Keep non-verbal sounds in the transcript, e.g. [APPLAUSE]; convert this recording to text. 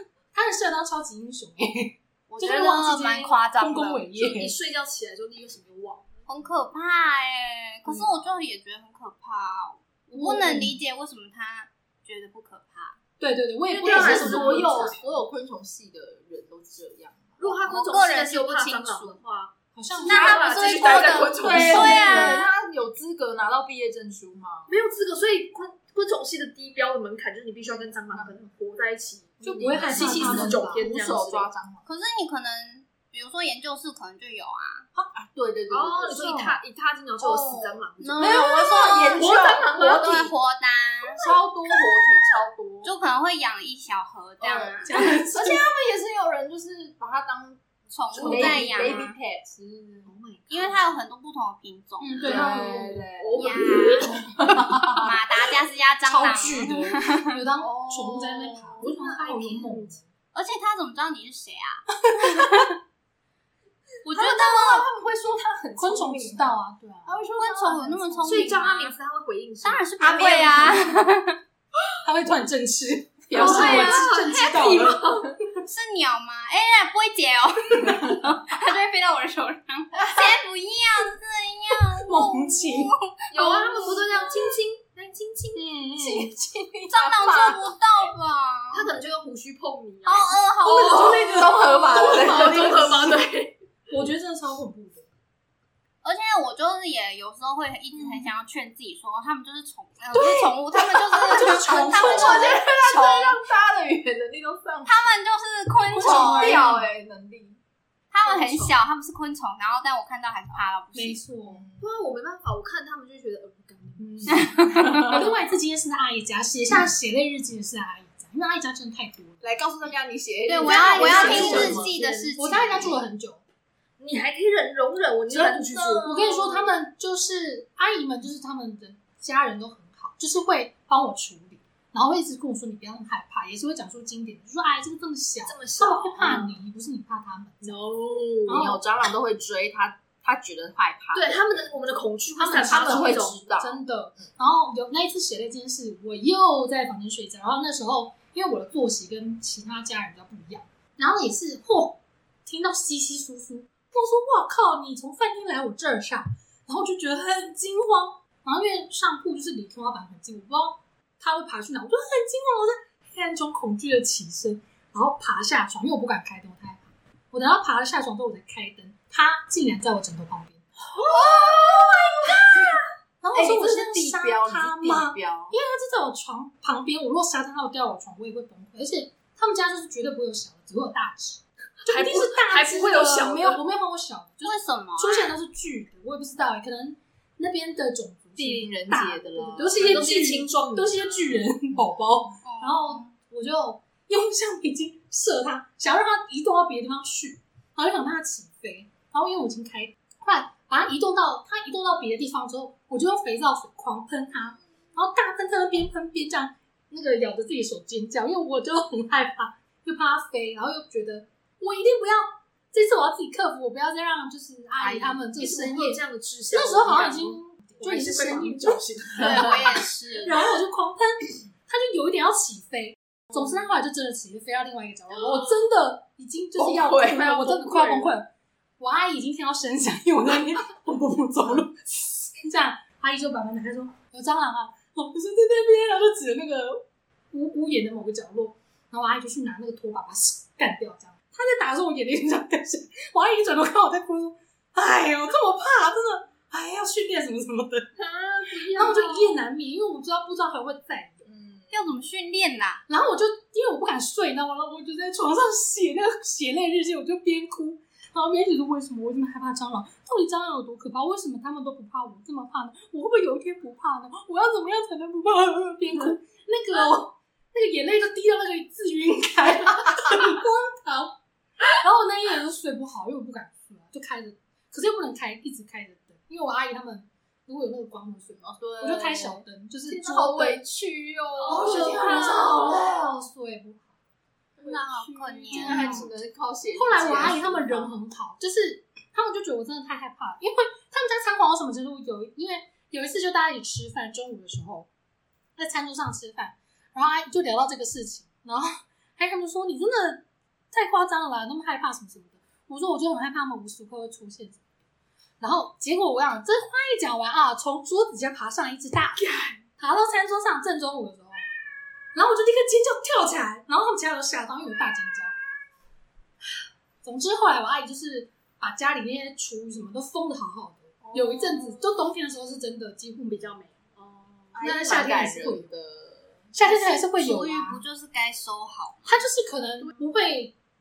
他很适合当超级英雄，”我就觉是忘得记蛮夸张丰功的，伟就你业。欸睡觉起来就立刻什么都忘了。很可怕哎、可是我就也觉得很可怕、哦我不能理解为什么他觉得不可怕。对对对，我也不因为懂当然为什么所有会这样所有昆虫系的人都这样，如果他昆虫我个系人的是是有不怕清蟑楚螂的话，好像那他不不是会是过会过得得对对啊对，他有资格拿到毕业证书吗？没有资格。所以昆昆虫系的低标的门槛就是你必须要跟蟑螂可能活在一起，就不会害怕七七它们四十吧九天徒这样子手抓。蟑螂，可是你可能，比如说研究室可能就有啊。啊对对对，哦，你说哦一踏一踏进然后就有死蟑螂，没啊有，我说研究活蟑螂活吗对活的啊，超多活体，超多，就可能会养一小盒这样啊，嗯而且他们也是有人就是把它当宠物 baby 在养 baby 嗯啊， pet，是因为它有很多不同的品种。嗯，对对，它有对对，我呀，马达加斯加蟑超螂，啊巨的， [LAUGHS] 有当宠物在那边爬，我就想它好勇猛，而且它怎么知道你是谁啊？我觉他得们他们他们会说它很昆聪虫明知道，啊，对啊，他会说昆虫有那么聪明吗所以叫它名字，它会回应什么。当然是不会啊，它会突然正吃，表示对我啊是正吃到了，是鸟吗？哎、呀，不会解哦，它就会飞到我的手上。才不要这样，猛禽，有啊，他们不是这样亲亲，来亲亲，嗯，蟑螂做不到吧？它可能就用胡须碰你好啊，饿，好饿。哦，那个综合吧综合综合吗？对。我觉得真的超恐怖的，而且我就是也有时候会一直很想要劝自己说，他们就是宠，呃不是宠物，他们就是就是虫他们就是虫我觉虫，杀的语言能力都上他们就是嗯昆跑虫，掉哎，能力。他们很小，他们是昆虫，然后但我看到还是怕到不没行。错。对啊，我没办法，我看他们就觉得呃不干净。嗯， [LAUGHS] 我另外一次经验是在阿姨家，写下血泪日记的是在阿姨家，因为阿姨家真的太多了。来告诉大家你写对，你我在哪要里我要听写什日么记的事情。我在阿姨家住了很久，你还可以忍容忍，我就很拒绝。我跟你说，他们就是阿姨们，就是他们的家人都很好，就是会帮我处理，然后会一直跟我说你不要那么害怕，也是会讲出经典，就说哎这个这么小，这他么们小会怕你，不是你怕他们。 ，no，然后没有蟑螂都会追它，它他觉得害怕。对他们的我们的恐惧，他们才他发们出会一知嗯种道真的。然后有那一次血泪这件事，我又在房间睡觉。然后那时候因为我的作息跟其他家人比较不一样，然后也是嚯，听到稀稀疏疏，我说哇靠，你从饭厅来我这儿上，然后我就觉得很惊慌。然后因为上铺就是离天花板很近，我不知道他会爬去哪，我就很惊慌，我在黑暗中恐惧的起身，然后爬下床，因为我不敢开灯，我太害怕。我等到爬了下床之后，我才开灯，他竟然在我枕头旁 [LAUGHS] 边。Oh 然后我哎，说你我这在是地杀标，你他是吗地？标因。为他就在我床旁边，我如果杀他，他会掉我床，我也会崩溃。而且他们家就是绝对不会有小的，只会有大 [LAUGHS] 只，就一定是大还只不的，会有小的没有我没有看过小的，就为是什么啊？出现的都是巨的，我也不知道、欸，可能那边的种族是地灵人大杰的啦对对对都是一些都是一巨些青壮年都是一些巨人宝宝。哦然后我就用橡皮筋射它，想要让它移动到别的地方去，然后就想让它起飞。然后因为我已经开，后来把它移动到它移动到别的地方之后，我就用肥皂水狂喷它，然后大喷特边喷边这样，那个咬着自己手尖叫，因为我就很害怕，又怕它飞，然后又觉得我一定不要，这次我要自己克服，我不要再让就是阿哎姨他们这一个直深会有夜这，样的志向。那时候好像已我们经就我已也经是是深夜小心。 [LAUGHS] 对我也是，然后我就狂喷，它就有一点要起飞。总之，它后来就真的起飞，飞到另外一个角落。我真的已经就是要崩溃哦崩溃了，我真的快要崩溃了。我阿姨已经听到声响，因为我在 [LAUGHS] 那边蹦蹦蹦走路， [LAUGHS] 这样阿姨就把门打开说：“有蟑螂啊！”我说：“在那边。”然后就指着那个屋屋檐的某个角落，然后我阿姨就去拿那个拖把把它干掉，这样。她在打的时候，我眼泪就这样掉下来。我阿姨一转头看我在哭，说：“哎呦，这么怕，真的，哎，要训练什么什么的。”然后我就一夜难眠，因为我不知道不知道还会再有。嗯，要怎么训练啦？然后我就因为我不敢睡，你知道吗？然后我就在床上写那个血泪日记，我就边哭，然后边写说为什么我这么害怕蟑螂？到底蟑螂有多可怕？为什么他们都不怕我这么怕呢？我会不会有一天不怕呢？我要怎么样才能不怕？边哭，那个那个眼泪就滴到那个字晕开，很荒唐。然后我那一夜就睡不好，因为我不敢睡，就开着，可是又不能开，一直开着灯，因为我阿姨他们如果有那个光会睡不着，对，我就开小灯，就是天哪，桌好灯委屈哦，哦，我觉得晚上好累哦，睡不好。真的好可现怜在还哦。只能靠写日记。后来我阿姨他们人很好，就是他们就觉得我真的太害怕了，因为他们家餐馆有什么程度有，因为有一次就大家一起吃饭，中午的时候在餐桌上吃饭，然后阿姨就聊到这个事情，然后阿姨他们就说你真的太夸张了啦，那么害怕什么什么的。我说我就很害怕他们无时无刻会出现什么的。然后结果我想这话一讲完啊，从桌底下爬上一只大，爬到餐桌上正中午的时候，然后我就立刻尖叫跳起来，然后他们其他人都吓到，因为我大尖叫。总之后来我阿姨就是把家里那些厨余什么都封的好好的，有一阵子就冬天的时候是真的几乎比较没有，哎那夏天还是会有的。夏天还是会有厨余啊不。就是该收好吗？它就是可能不会